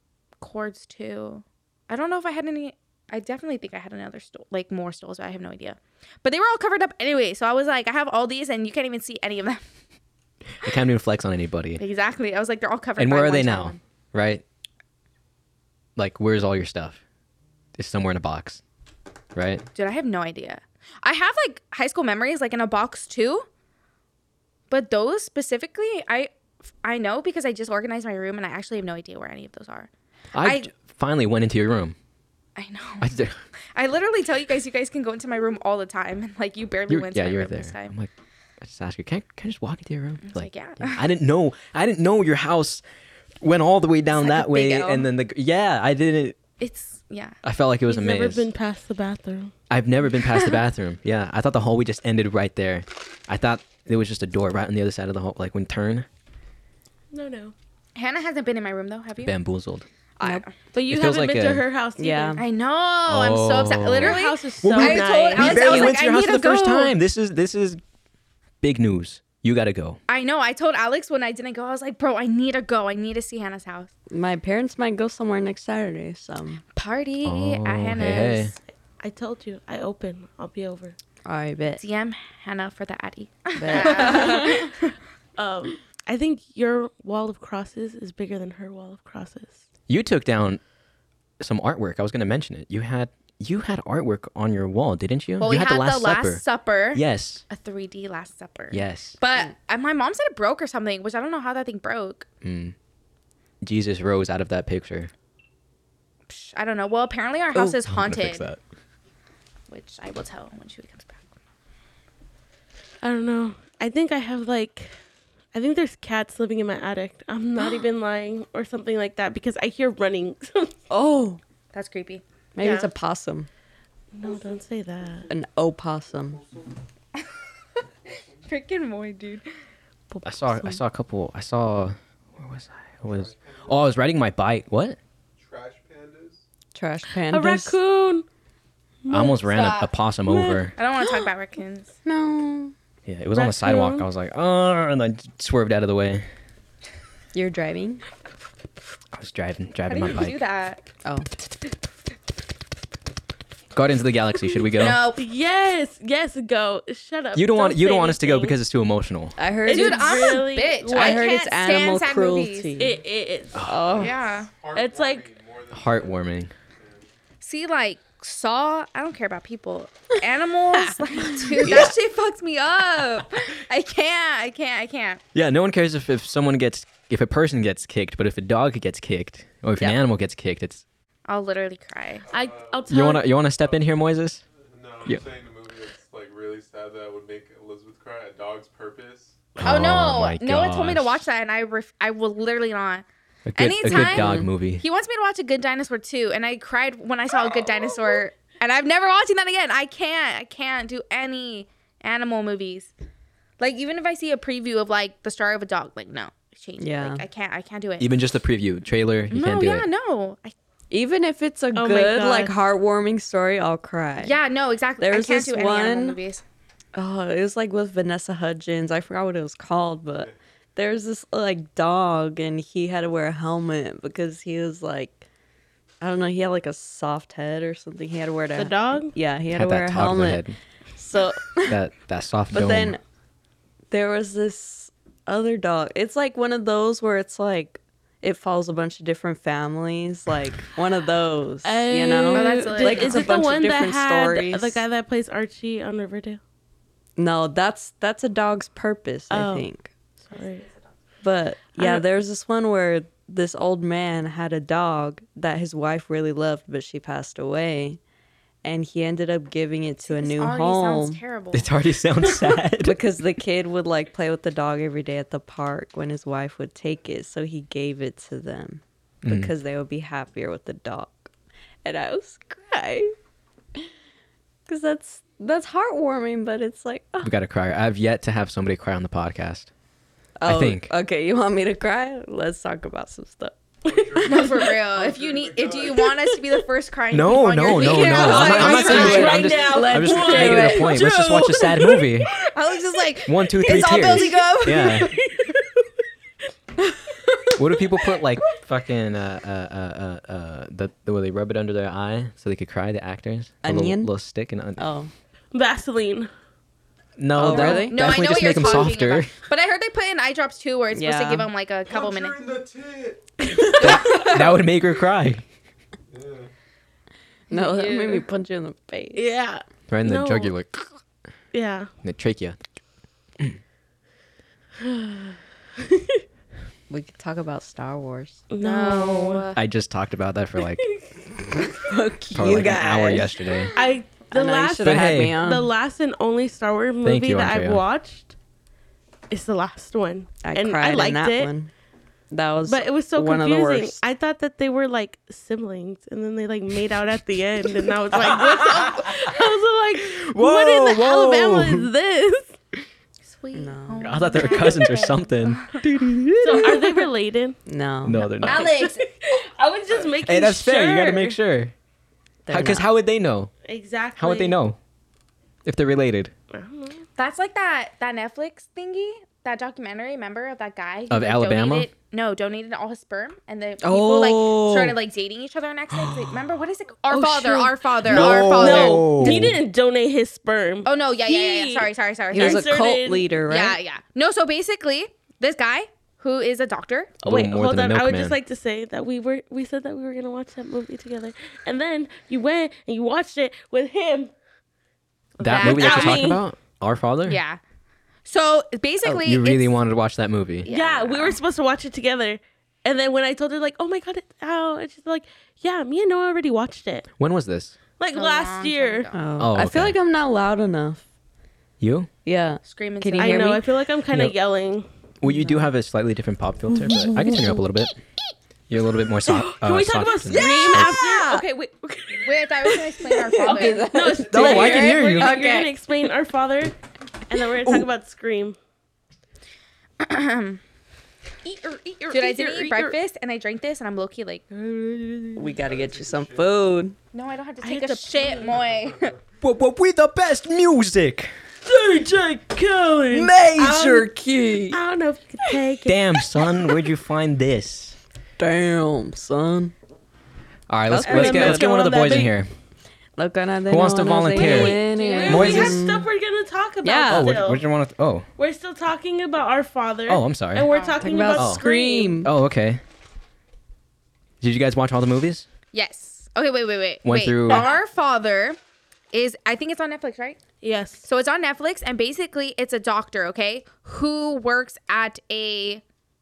cords too. I don't know if I had any. I definitely think I had another stole, like more stoles, but I have no idea. But they were all covered up anyway. So I was like, I have all these, and you can't even see any of them. I can't even flex on anybody. exactly. I was like, they're all covered. And by where are they one now? stone. Right? Like, where's all your stuff? It's somewhere in a box, right? Dude, I have no idea. I have like high school memories like in a box too. But those specifically, I I know because I just organized my room and I actually have no idea where any of those are. I, I- Mm-hmm. j- finally went into your room. I know. I d- I literally tell you guys you guys can go into my room all the time and like you barely you, went yeah, to my you were room there. this I'm time. like, I just asked you, can I, can I just walk into your room? Like, like, yeah. I didn't know. I didn't know your house went all the way down like a that way, big L. and then the yeah, I didn't. It's yeah. I felt like it was He's a never maze. been past the bathroom. I've never been past the bathroom. Yeah, I thought the hallway just ended right there. I thought there was just a door right on the other side of the hall, like when turn No, no. Hannah hasn't been in my room though, have you? bamboozled. I, But you It feels haven't like been a- to her house. Either. Yeah. I know. I'm so upset. Oh. Literally, Her house is so Well, we- I nice. told Alex, I was barely like, went to your I house need for to the first go. time. This is this is big news. You gotta go. I know. I told Alex when I didn't go, I was like, bro, I need to go. I need to see Hannah's house. My parents might go somewhere next Saturday, so Party Oh, at hey, Hannah's. hey. I told you, I open. I'll be over. I bet. DM Hannah for the Addy. Ah, bet. I think your wall of crosses is bigger than her wall of crosses. You took down some artwork. I was going to mention it. You had you had artwork on your wall, didn't you? Well, you we had, the Last Supper. Yes. A 3D Last Supper. Yes. But uh, my mom said it broke or something, which I don't know how that thing broke. Jesus rose out of that picture. Psh, I don't know. Well, apparently our house is Oh, I'm gonna fix haunted, that. which I will tell when she comes back. I don't know. I think I have like, I think there's cats living in my attic. I'm not even lying or something like that because I hear running. Oh, That's creepy. maybe it's Yeah. a possum, no, don't say that. an opossum. Freaking boy, dude. I saw I saw a couple. I saw where was I? I was Oh, I was riding my bike. What? Trash pandas? Trash A pandas. raccoon. I almost ran a, a Stop. possum over. I don't want to talk about raccoons. No, Yeah, it was on the sidewalk. I was like, "Oh," and I swerved out of the way. you're driving. I was driving driving How my do bike. you do that? Oh, Guardians of the Galaxy, should we go? No, Oh, Yes, yes, go. Shut up. You don't want you don't want us to go say because it's too emotional. I heard. Dude, dude, it's- I'm really a bitch. I I, heard can't it's animal stand sad cruelty. Movies. anything. it is. oh, Yeah. It's like More than Heartwarming. See, like saw. I don't care about people. Animals, like, dude, that shit fucks me up. I can't. I can't. I can't. Yeah, no one cares if, if someone gets if a person gets kicked, but if a dog gets kicked or if an animal gets kicked, it's I'll literally cry. I. I'll tell you wanna you wanna step in here, Moises? no, I'm Yeah. saying the movie that's like really sad that would make Elizabeth cry. A dog's purpose. Oh, my no! No one told me to gosh. watch that, and I ref- I will literally not. A good a good Anytime- dog movie. He wants me to watch A Good Dinosaur too, and I cried when I saw A Good Dinosaur, and I'm never watching that again. I can't. I can't do any animal movies. Like even if I see a preview of like the story of a dog, like no, change. it. Yeah. Like, I can't. I can't do it. Even just the preview trailer, you no, can't do yeah, it. no. I, even if it's a my good, God. like heartwarming story, I'll cry. yeah, no, exactly. There was I can't this do any one- animal movies. Oh, it was like with Vanessa Hudgens. I forgot what it was called, but there's this like dog, and he had to wear a helmet because he was like, I don't know, he had like a soft head or something. He had to wear the dog. Yeah, he had, Had to wear that a toddler helmet. head. So, That that soft but dome. then there was this other dog. It's like one of those where it's like it follows a bunch of different families, like one of those, you know? Oh, that's like it's hilarious. a bunch of different stories. the guy that plays Archie on Riverdale? No, that's that's a dog's purpose, I think. Sorry. But yeah, don't- there's this one where this old man had a dog that his wife really loved, but she passed away, and he ended up giving it to a new Already home sounds terrible. it already sounds sad. because the kid would like play with the dog every day at the park when his wife would take it, so he gave it to them because they would be happier with the dog. And I was crying because that's that's heartwarming, but it's like oh, we gotta cry. I've yet to have somebody cry on the podcast. I oh, think. okay, you want me to cry? Let's talk about some stuff. no, for real. If you need, if do you want us to be the first crying? No, people on no, no, your no. team? Yeah, I'm I was not, like, I'm not saying shit. I'm right just, now. I'm just Let's do making it it. a point. Let's just watch a sad movie. I was just like, One, two, three it's all tears. building up. Yeah. what do people put like fucking uh uh uh uh, uh the, the where they rub it under their eye so they could cry? The actors. The little- Onion? little, stick and on- Oh. Vaseline. no, Oh, they'll really? No, I definitely know just what you're make them talking softer. about. But I heard they put in eye drops too, where it's supposed Yeah. to give them like a couple minutes. In the tit. that would make her cry. No, that made me punch you in the face. Yeah. Right in the No. jugular, Yeah. the trachea. We could talk about Star Wars. No. I just talked about that for like Fuck you probably like an guys. hour yesterday. I the I know, you last should have But had hey, me on. the last and only Star Wars Thank movie you, that I've Andrea. watched is the last one. I and cried I liked in that it. one. That was But it was so one of the confusing. worst. I thought that they were like siblings and then they like made out at the end and I was like, what the I was like, what in the Whoa, whoa. Alabama is this? Sweet. I thought they were cousins or something. So are they related? no, No, they're not. Alex, I was just making Hey, that's fair. You gotta sure. make sure. they're Because not. how would they know? Exactly. How would they know if they're related? that's like that that Netflix thingy that documentary, remember, of that guy who, Of Alabama? Donated, no, donated all his sperm, and the people like Oh. started like dating each other next night. 'Cause they- Remember what is it? Our Oh, father, shoot. our father, No, our father. no, he didn't donate his sperm. Oh no, yeah, yeah, yeah, He- yeah. Sorry, sorry, sorry. He was sorry. a cult Inserted- leader, right? Yeah, yeah. No, so basically, this guy who is a doctor. A little Wait, more hold than on. a I would milkman. just like to say that we were we said that we were gonna watch that movie together, and then you went and you watched it with him. that that movie that you're alley. talking about, Our Father. Yeah. So Oh, basically, you really it's- wanted to watch that movie. Yeah. we were supposed to watch it together, and then when I told her like, "Oh my god, it's out," and she's like, "Yeah, me and Noah already watched it When was this? like long last time year." ago. Oh, Oh, I feel okay. like I'm not loud enough. You? Yeah. Screaming. Can you I hear know. me? I feel like I'm kind of Yep. yelling. Well, you do have a slightly different pop filter, but I can turn you up a little bit. You're a little bit more uh, soft. Can we talk about than- Scream after? Okay, wait. Wait, I thought I was gonna explain our father. no, it's- No, I can we're- hear we're you. gonna- We're Okay. gonna explain our father, and then we're gonna talk about Scream. Dude, I didn't eat breakfast and I drank this and I'm low key like, no, We got to get you some food. I don't have to take a shit, Moy. But, but we the best music. DJ Kelly. Major key. I don't know if you can take it. Damn, son, where'd you find this? Damn, son. All right, let's That's let's get pretty let's get one of the good. boys in here. Look on Who wants to volunteer? We have Moises. stuff we're gonna talk about. Yeah. Oh, Oh, what, still. what do you want to? Oh, We're still talking about our father. Oh, I'm sorry. And we're talking, about, Oh. Scream. Scream. oh, okay. Did you guys watch all the movies? yes. Okay, wait, wait, wait. Went wait. through- Our father is, I think it's on Netflix, right? Yes. So it's on Netflix, and basically it's a doctor, okay, who works at a